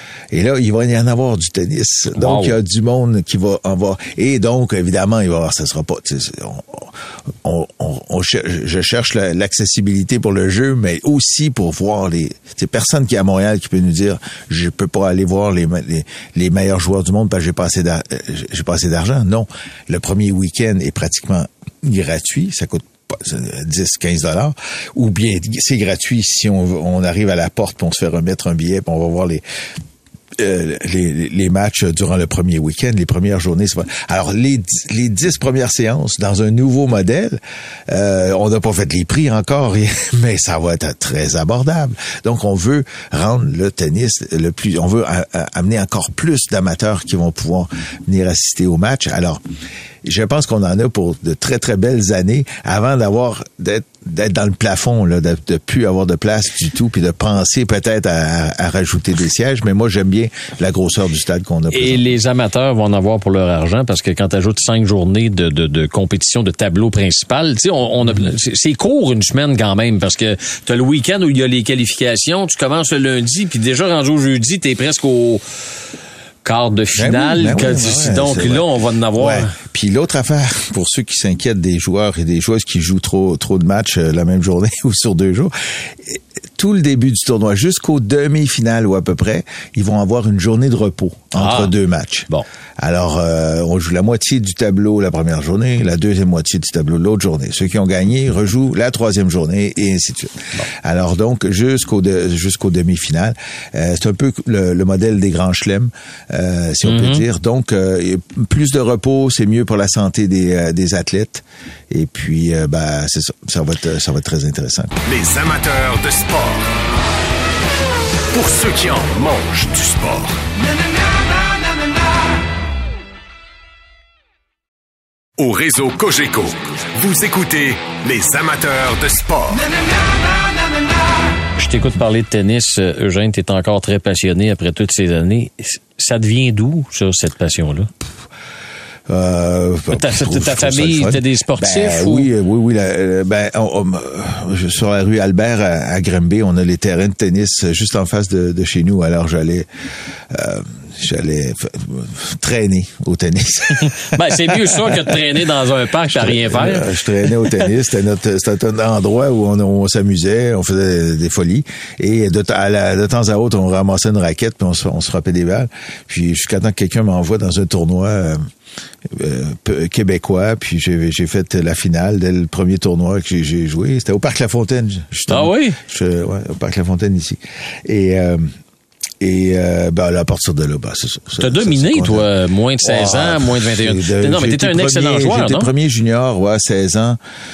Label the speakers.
Speaker 1: Et là, il va y en avoir du tennis. Donc,
Speaker 2: Wow.
Speaker 1: il y a du monde qui va en voir. Et donc, évidemment, il va y avoir, ça sera pas, on, on, on- je cherche la- l'accessibilité pour le jeu, mais aussi pour voir les, c'est personne qui est à Montréal qui peut nous dire, je peux pas aller voir les, les, les meilleurs joueurs du monde parce que j'ai pas assez euh, j'ai pas assez d'argent. Non. Le premier week-end est pratiquement gratuit. Ça coûte pas- 10, 15 dollars, ou bien c'est gratuit si on, on arrive à la porte, puis on se fait remettre un billet, puis on va voir les, euh, les, les matchs durant le premier week-end, les premières journées. Alors, les, dix- les dix premières séances dans un nouveau modèle, euh, on n'a pas fait les prix encore, mais ça va être très abordable. Donc, on veut rendre le tennis le plus... On veut amener encore plus d'amateurs qui vont pouvoir venir assister au match. Alors, je pense qu'on en a pour de très, très belles années avant d'avoir d'être d'être dans le plafond, là, de, de plus avoir de place du tout, puis de penser peut-être à, à- à rajouter des sièges. Mais moi, j'aime bien la grosseur du stade qu'on a.
Speaker 2: Et
Speaker 1: présentement.
Speaker 2: les amateurs vont en avoir pour leur argent parce que quand tu ajoutes cinq journées de, de, de compétition de tableau principal, tu sais, on, on a, c'est- c'est court une semaine quand même parce que tu as le week-end où il y a les qualifications, tu commences le lundi, puis déjà rendu au jeudi, tu es presque au quart de
Speaker 1: Ben
Speaker 2: finale.
Speaker 1: oui, ben oui,
Speaker 2: Que-
Speaker 1: ben ouais,
Speaker 2: donc là, on va en avoir.
Speaker 1: Ouais. Puis l'autre affaire, pour ceux qui s'inquiètent des joueurs et des joueuses qui jouent trop trop de matchs euh, la même journée ou sur deux jours, tout le début du tournoi jusqu'au demi-finale ou à peu près, ils vont avoir une journée de repos entre
Speaker 2: Ah.
Speaker 1: deux matchs.
Speaker 2: Bon.
Speaker 1: Alors, euh, on joue la moitié du tableau la première journée, la deuxième moitié du tableau l'autre journée. Ceux qui ont gagné rejouent la troisième journée et ainsi de suite. Alors donc, jusqu'au de- jusqu'au demi-finale, euh, c'est un peu le, le modèle des grands chelems, euh, si on peut dire. Donc, euh, plus de repos, c'est mieux pour la santé des, euh, des athlètes. Et puis, euh, bah, c'est ça, ça va être, ça va être très intéressant.
Speaker 3: Les amateurs de sport. Pour ceux qui en mangent du sport. Au réseau Cogeco, vous écoutez les amateurs de sport.
Speaker 2: Je t'écoute parler de tennis, euh, Eugène, tu es encore très passionné après toutes ces années. Ça devient d'où, ça, cette passion-là?
Speaker 1: Euh,
Speaker 2: Ta-
Speaker 1: trouve-
Speaker 2: ta famille, t'as des sportifs
Speaker 1: Ben,
Speaker 2: ou-
Speaker 1: Oui, euh, oui, oui. la- euh, ben, on- on- je- sur la rue Albert à, à Grimby, on a les terrains de tennis juste en face de, de chez nous. Alors j'allais, euh, j'allais traîner au tennis.
Speaker 2: Ben, c'est mieux ça que de traîner dans un parc à rien faire.
Speaker 1: Euh, Je traînais au tennis. C'était notre, c'était un endroit où on, on s'amusait, on faisait des folies. Et de, t- à la- de temps à autre, on ramassait une raquette puis on se, on se frappait des balles. Puis jusqu'à temps que quelqu'un m'envoie dans un tournoi euh, euh, québécois. Puis j'ai, j'ai fait la finale dès le premier tournoi que j'ai, j'ai joué. C'était au Parc La Fontaine. justement.
Speaker 2: Ah oui?
Speaker 1: Je- ouais, au Parc La Fontaine ici. Et euh, et euh, ben, à partir de là, ben, c'est ça.
Speaker 2: T'as dominé, toi, moins de 16 ans, moins de 21.
Speaker 1: De,
Speaker 2: non, mais t'étais un excellent joueur,
Speaker 1: J'étais premier junior, ouais, 16 ans,